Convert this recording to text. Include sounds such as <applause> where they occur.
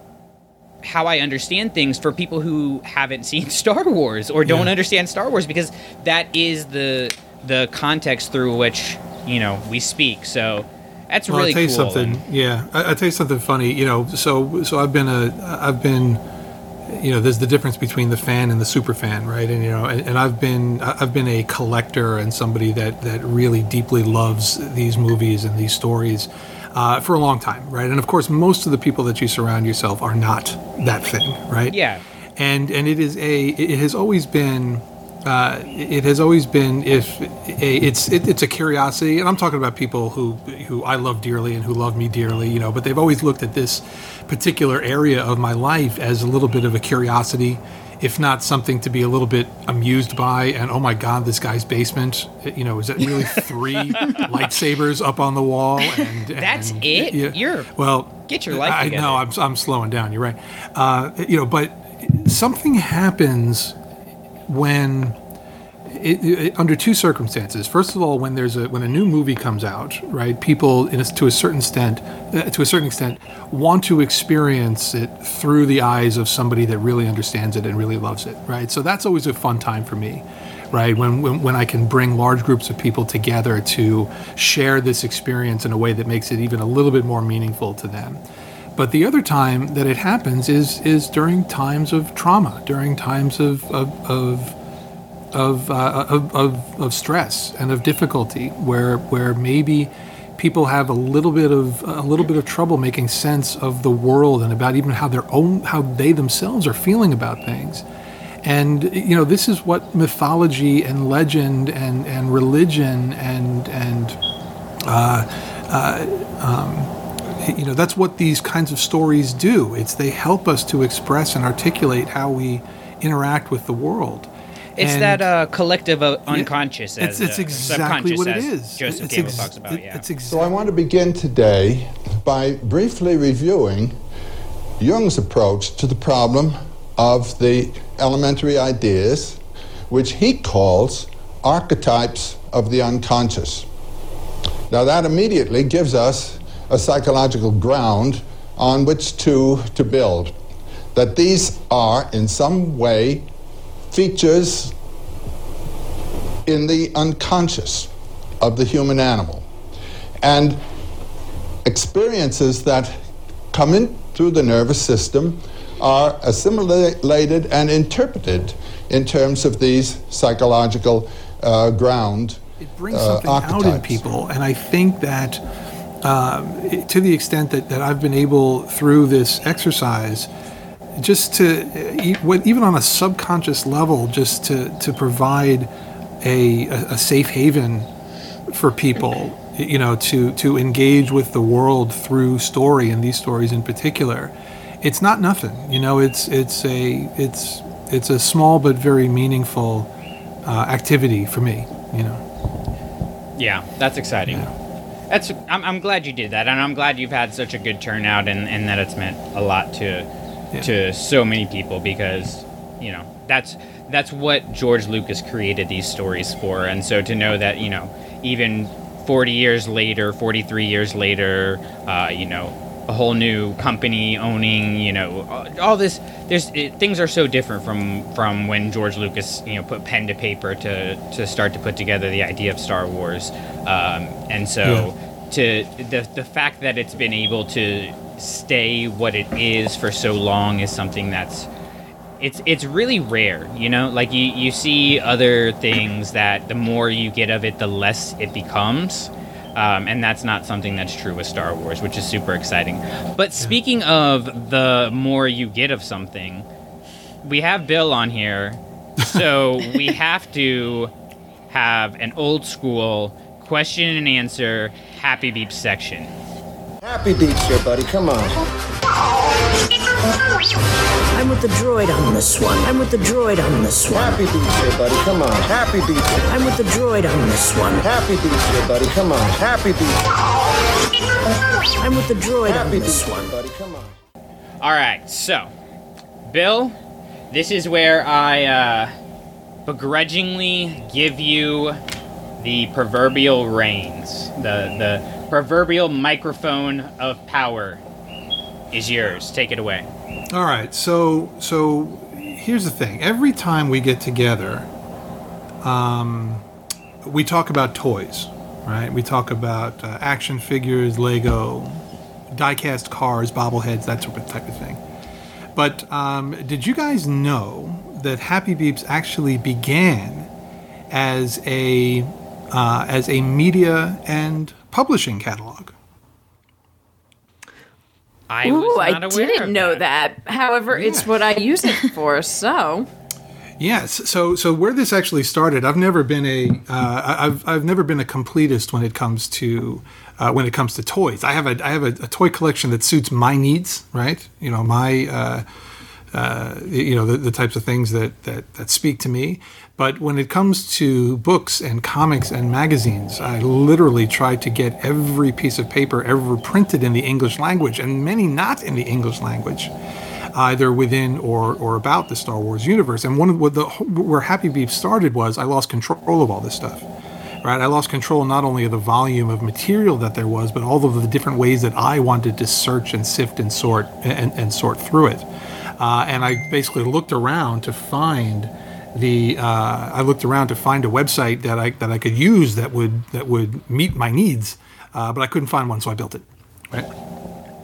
how I understand things for people who haven't seen <laughs> Star Wars or don't Yeah. understand Star Wars because that is the the context through which you know we speak. So that's Well, really I'll tell you cool. something. and- Yeah, I, I'll tell you something funny. You know, so so I've been a I've been, you know, there's the difference between the fan and the super fan, right? And you know, and, and I've been I've been a collector and somebody that that really deeply loves these movies and these stories. Uh, for a long time, right? And of course, most of the people that you surround yourself are not that thing, right? Yeah. and and it is a it has always been uh, it has always been if a, it's it, it's a curiosity and I'm talking about people who who I love dearly and who love me dearly you know but they've always looked at this particular area of my life as a little bit of a curiosity if not something to be a little bit amused by and oh my god this guy's basement you know is that really <laughs> three lightsabers up on the wall and, That's it? yeah. You're- well get your life I together. know I'm, I'm slowing down you're right uh, you know but something happens when it, it, under two circumstances. First of all, when there's a when a new movie comes out, right? People, in a, to a certain extent, uh, to a certain extent, want to experience it through the eyes of somebody that really understands it and really loves it, right? So that's always a fun time for me, right? When when, when I can bring large groups of people together to share this experience in a way that makes it even a little bit more meaningful to them. But the other time that it happens is is during times of trauma, during times of of, of of, uh, of, of, of stress and of difficulty where where maybe people have a little bit of a little bit of trouble making sense of the world and about even how their own how they themselves are feeling about things. And you know this is what mythology and legend and and religion and and uh, uh, um, you know that's what these kinds of stories do. It's they help us to express and articulate how we interact with the world It's And- that uh, collective uh, unconscious. it's, as, it's uh, exactly what it as is. Joseph it's Campbell ex- talks about. it- yeah. It's So I want to begin today by briefly reviewing Jung's approach to the problem of the elementary ideas, which he calls archetypes of the unconscious. Now, that immediately gives us a psychological ground on which to, to build. That these are, in some way, features in the unconscious of the human animal. And experiences that come in through the nervous system are assimilated and interpreted in terms of these psychological uh, ground. It brings uh, something out in people, and I think that um, to the extent that, that I've been able through this exercise, just to what- even on a subconscious level, just to to provide a, a, safe haven for people you know, to to engage with the world through story and these stories in particular, it's not nothing. You know, it's it's a it's it's a small but very meaningful uh, activity for me. You know. Yeah, that's exciting. That's I'm, I'm glad you did that, and I'm glad you've had such a good turnout, and, and that it's meant a lot to to so many people because you know that's that's what George Lucas created these stories for, and so to know that you know even 40 years later, 43 years later, uh, you know a whole new company owning you know all this there's it, things are so different from from when George Lucas you know put pen to paper to to start to put together the idea of Star Wars. Um, and so to the the fact that it's been able to stay what it is for so long is something that's it's it's really rare you know like you you see other things that the more you get of it the less it becomes um, and that's not something that's true with Star Wars, which is super exciting. But speaking of the more you get of something, we have Bill on here, <laughs> so we have to have an old school question and answer happy beep section. Happy Beeps here, buddy. Come on. I'm with the droid on this one. I'm with the droid on this one. Happy Beeps here, buddy. Come on. Happy Beeps. I'm with the droid on this one. Happy Beeps here, buddy. Come on. Happy Beeps. I'm with the droid on Happy this beats, one. buddy. Come on. All right, so Bill, this is where I uh, begrudgingly give you the proverbial reins. The the proverbial microphone of power is yours. Take it away. All right. So so here's the thing. Every time we get together, um, we talk about toys, right? We talk about uh, action figures, Lego, die-cast cars, bobbleheads, that sort of type of thing. But um, did you guys know that Happy Beeps actually began as a uh, as a media and publishing catalog? I Ooh, was I not aware didn't of know that. However, it's what I use it <laughs> for. So, Yes. So so where this actually started, I've never been a uh, I've I've never been a completist when it comes to uh, when it comes to toys. I have a I have a, a toy collection that suits my needs, right? You know my. Uh, uh, you know the, the types of things that, that that speak to me but when it comes to books and comics and magazines i literally try to get every piece of paper ever printed in the english language and many not in the english language either within or, or about the Star Wars universe. And one of what the where Happy Beeps started was I lost control of all this stuff. Right, I lost control not only of the volume of material that there was, but all of the different ways that I wanted to search and sift and sort and, and sort through it. Uh, and I basically looked around to find the uh, I looked around to find a website that I that I could use that would that would meet my needs, uh, but I couldn't find one, so I built it. Right.